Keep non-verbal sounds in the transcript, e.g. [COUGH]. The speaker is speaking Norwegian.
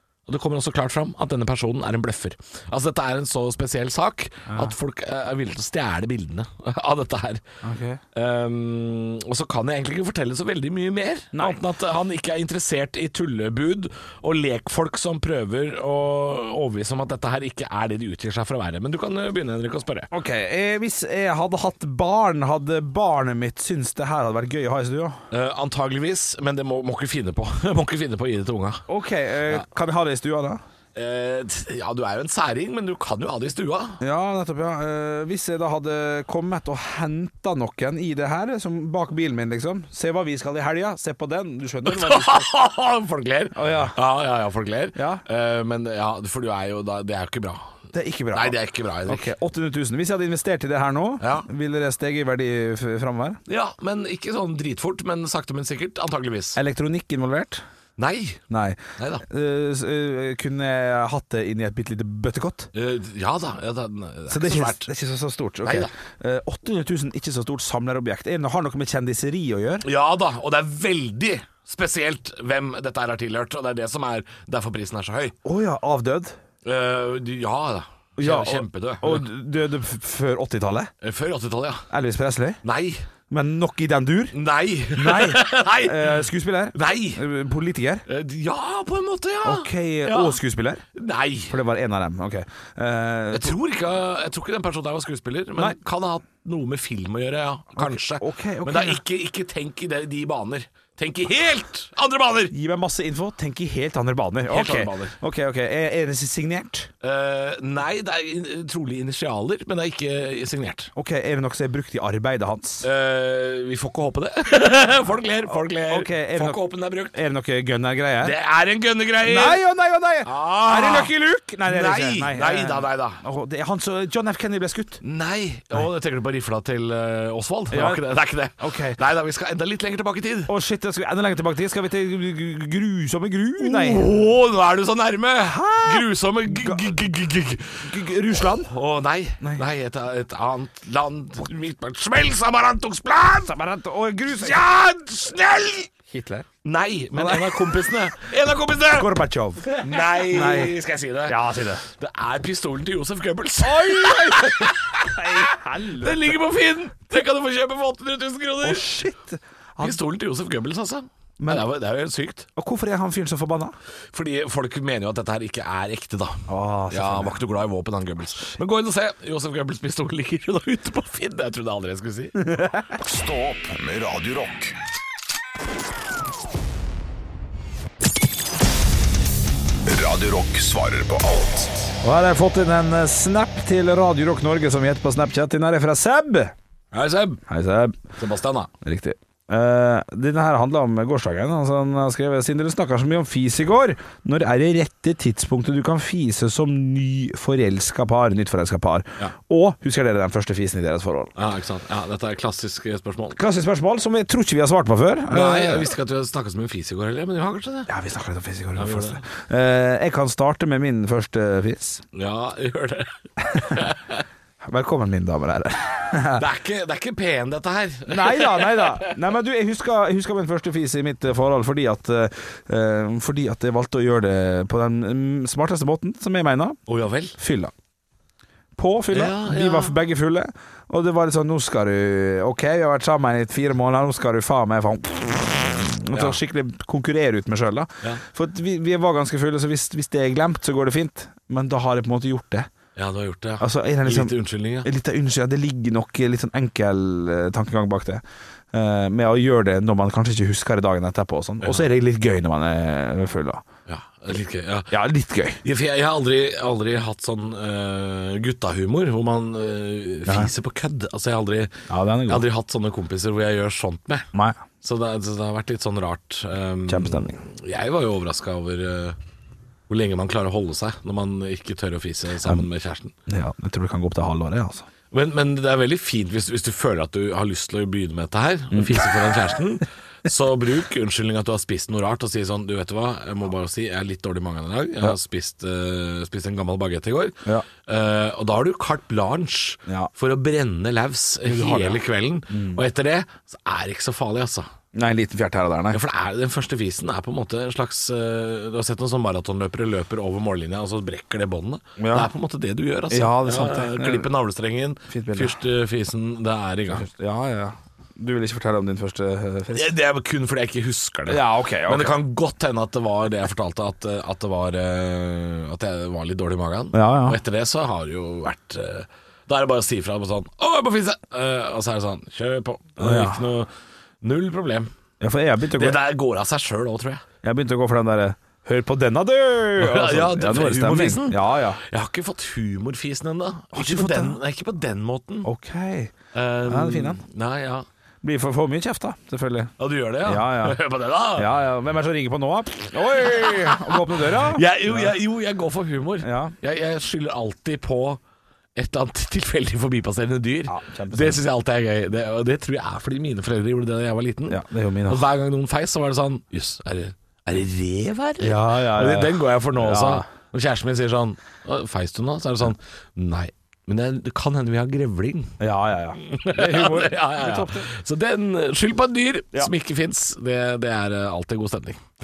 Og Det kommer også klart fram at denne personen er en bløffer. Altså Dette er en så spesiell sak at folk eh, er villige til å stjele bildene [LAUGHS] av dette her. Ok. Um, og så kan jeg egentlig ikke fortelle så veldig mye mer, Nei. annet enn at han ikke er interessert i tullebud og lekfolk som prøver å overbevise om at dette her ikke er det de utgir seg for å være. Men du kan eh, begynne, Henrik, å spørre. Ok, eh, Hvis jeg hadde hatt barn, hadde barnet mitt syntes det her hadde vært gøy å ha i stua? Eh, antageligvis, men det må, må ikke finne på. [LAUGHS] må ikke finne på å gi det til unga. Ok, eh, Kan jeg ha det i stua, da? Eh, t- ja, du er jo en særing, men du kan jo ha det i stua. [LAUGHS] Ja, nettopp. ja eh, Hvis jeg da hadde kommet og henta noen i det her, som bak bilen min, liksom. Se hva vi skal i helga, se på den. Du skjønner? hva vi [LAUGHS] skal- folk ler. Å, ja. ja, ja, ja, folk ler. Ja. Eh, men ja, for du er jo da Det er jo ikke bra. Det er ikke bra. Nei, det er ikke bra, Henrik. Ok, 800 000. Hvis jeg hadde investert i det her nå, Ja. ville det steget i verdi f- framover? Ja, men ikke sånn dritfort, men sakte, men sikkert. Antageligvis. Eh. Elektronikk involvert? Nei. Nei. Nei da. Eh, s- eh, kunne jeg hatt det inni et bitte lite bøttekott? Eh, ja da. Ja, da nei, det Så er det ikke så er ikke, svært. det er ikke så, så stort. ok. Neida. Eh, 800 000, ikke så stort samlerobjekt. Er det noe- Har noe med kjendiseri å gjøre? Ja da, og det er veldig spesielt hvem dette her har tilhørt, og det er det som er derfor prisen er så høy. Å ja, avdød? Eh, du- ja da. Kjem- Ja, og- Kjempedød. Og døde f før 80-tallet? Eh, Før 80-tallet, ja. Elvis Presley? Nei. Men nok i den dur? Nei. Nei. [LAUGHS] Nei. Eh, skuespiller? Nei. Eh, Politiker? Eh, Ja, på en måte, ja. Ok, Ah, eh, Ja. Og skuespiller? Nei. For det var en av dem. Ok. Eh, Jeg tror, ikke, jeg tror ikke den personen der var skuespiller, men Nei. kan ha hatt noe med film å gjøre, ja. Kanskje. ok, ok. Men det er ikke, ikke tenk i det, de baner. Tenk i helt andre baner! Gi meg masse info, tenk i helt andre baner. Helt Ok. andre baner. Ok, ok Er er det signert? Eh, nei, det er in trolig initialer, men det er ikke signert. Ok, Er det noe som er brukt i arbeidet hans? Eh, vi får ikke håpe det. [LAUGHS] folk ler, folk ler. Ok, er får det nok- ikke håpe den er brukt. Er det noe gunner-greier? Det er en gønnegreie! Nei og nei og nei! Ah. Er det Lucky Luke? Nei, det er det Nei, ikke. nei da, nei da. Åh, det er han som John F. Kennedy ble skutt. Nei! Å, det tenker du på rifla til eh, Osvald? Det, var Ja. ikke det. det er ikke det. Ok. Nei da, vi skal enda litt lenger tilbake i tid. Å shit, da skal vi enda lenger tilbake til Skal vi til gru- gru- grusomme gru? Nei. Åh, nå er du så nærme! Grusomme g g g g g G- g- Russland? Å nei. nei. Nei. et, et annet land midt på en smell, Samarantosplan! Og grus Ja, snell! Hitler. Nei, men Å, nei. en av kompisene. [LAUGHS] En av kompisene! Gorbatsjov. Nei, Nei. skal jeg si det? Ja, si det. Det er pistolen til Josef Goebbels. Nei, [LAUGHS] helvete. Den ligger på Finn! Den kan du få kjøpe for 800 000 Å kroner. shit. Han, Pistolen til Josef Goebbels, altså. Nei, Men- det, er, jo- det er jo helt sykt. og hvorfor er han fyren så forbanna? Fordi folk mener jo at dette her ikke er ekte, da. Å, selvfølgelig. ja, Han var ikke noe glad i våpen, han Goebbels. Men gå inn og se. Josef Goebbels' pistol ligger jo da ute på Finn. Jeg trodde aldri jeg skulle [LAUGHS] si. Stå opp med Radio Rock. Radio Rock svarer på alt. Og her har jeg fått inn en eh, snap til Radio Rock Norge som gjetter på Snapchat. Den her er fra Seb. Hei, Seb. Hei, Seb. Sebastian, da. Riktig. Eh, denne her handler om gårsdagen. Altså, han har skrevet Siden dere snakka så mye om fis i går, når er det rette tidspunktet du kan fise som ny forelska par? Nytt forelska par. Ja. Og husker dere den første fisen i deres forhold? Ja, ikke sant? Ja, dette er klassiske spørsmål. Klassisk spørsmål som jeg tror ikke vi har svart på før. Nei, Eh, jeg visste ikke at du hadde snakka så mye om fis i går heller, men vi har kanskje det? ja, vi snakka litt om fis i går. vi først. gjorde det. Eh, jeg kan starte med min første fis. Ja, gjør det. Velkommen, mine damer og herrer. Det er ikke, det er ikke pen, dette her. Nei da, nei da. Nei, men du, jeg husker, jeg husker min første fis i mitt eh, forhold fordi at, eh, fordi at jeg valgte å gjøre det på den mm, smarteste måten, som jeg mener. Å ja vel. Fylla. På fylla. Ja, Vi ja. var begge fulle. Og det var litt sånn Nå skal du OK, vi har vært sammen i fire måneder, nå skal du faen meg faen Nå Ja. skal jeg skikkelig konkurrere ut meg sjøl, da. Ja. For at vi, vi var ganske fulle, så hvis, hvis det er glemt, så går det fint. Men da har jeg på en måte gjort det. Ja, du har gjort det. ja. Altså, er det liksom, Lite unnskyldning, ja. litt av unnskyld, det ligger nok litt sånn enkel eh, tankegang bak det. Eh, med å gjøre det når man kanskje ikke husker det dagen etterpå. Og sånn. Og så er det litt gøy når man er full, da. ja. Litt gøy. Ja. Ja, litt gøy. Ja, for Jeg, jeg har aldri, aldri hatt sånn eh, guttahumor hvor man eh, fiser på kødd. Altså, jeg har aldri, Ja, den er god. jeg har aldri hatt sånne kompiser hvor jeg gjør sånt med. Nei. Så det, så det har vært litt sånn rart. Um, Kjempestemning. Jeg var jo overraska over eh, hvor lenge man klarer å holde seg når man ikke tør å fise sammen med kjæresten. Mm. Ja, jeg tror det kan gå opp til halvåret, altså. Men, men det er veldig fint hvis, hvis du føler at du har lyst til å begynne med dette her, og fise foran kjæresten. Så bruk unnskyldning at du har spist noe rart, og si sånn Du vet hva, jeg må bare si jeg er litt dårlig i magen i dag. Jeg har spist, eh, spist en gammel bagett i går. Ja. Eh, og da har du carte blanche Ja. for å brenne løs hele kvelden. Mm. Og etter det så er det ikke så farlig, altså. Nei, en liten fjert her og der, nei. Ja, for det er, Den første fisen er på en måte en slags eh, Du har sett noen sånne maratonløpere løper over mållinja, og så brekker det båndet. Ja. Det er på en måte det du gjør. altså Ja, det er sant, det. Klippe navlestrengen, Fint bilde. fyrste fisen, det er i gang. Ja, ja. Du vil ikke fortelle om din første eh, fest? Ja, Det er kun fordi jeg ikke husker det. Ja, ok, ok. Men det kan godt hende at det var det jeg fortalte, at, eh, at, det var, eh, at jeg var litt dårlig i magen. Ja, ja. Og etter det så har det jo vært eh, Da er det bare å si ifra på sånn 'Å, jeg må fise!' Eh, og så er det sånn 'Kjør på'. Det er Ja. ikke noe Null problem. Ja, for jeg har begynt å gå, Det der går av seg sjøl òg, tror jeg. jeg har begynt å gå for den derre Hør på denne, [LAUGHS] du! Altså, Ja, ja, det- nå er det stemning. humorfisen. Ja, ja. Jeg har ikke fått humorfisen ennå. ikke Ikke, på fått den- den? nei, ikke på den måten. Ok. Um, den er fin, den. Nei, ja. Blir for, for mye kjeft, da. Selvfølgelig. ja, du gjør det, ja? Ja, ja. [LAUGHS] Hør på det, da! Ja, ja. Hvem er det som ringer på nå, da? Oi! Må åpne døra? Jeg, jo, jeg, jo, jeg går for humor. Ja. Jeg, jeg skylder alltid på et eller annet [LAUGHS] tilfeldig forbipasserende dyr. Ja, kjempesant. det syns jeg alltid er gøy. Det, og det tror jeg er fordi mine foreldre gjorde det da jeg var liten. Ja, det gjorde mine. Og hver gang noen feis, så var det sånn Jøss, er, det- er det rev her? Ja, ja, Og ja. det- Den går jeg for nå Ja. også. Når kjæresten min sier sånn «Å, Feis du nå? Så er det sånn Nei. Men det, det kan hende vi har grevling. Ja, ja, ja. Det er humor. [LAUGHS] Ja, ja, ja. Så den skyld på et dyr som ikke fins, det, det er eh, alltid god stemning.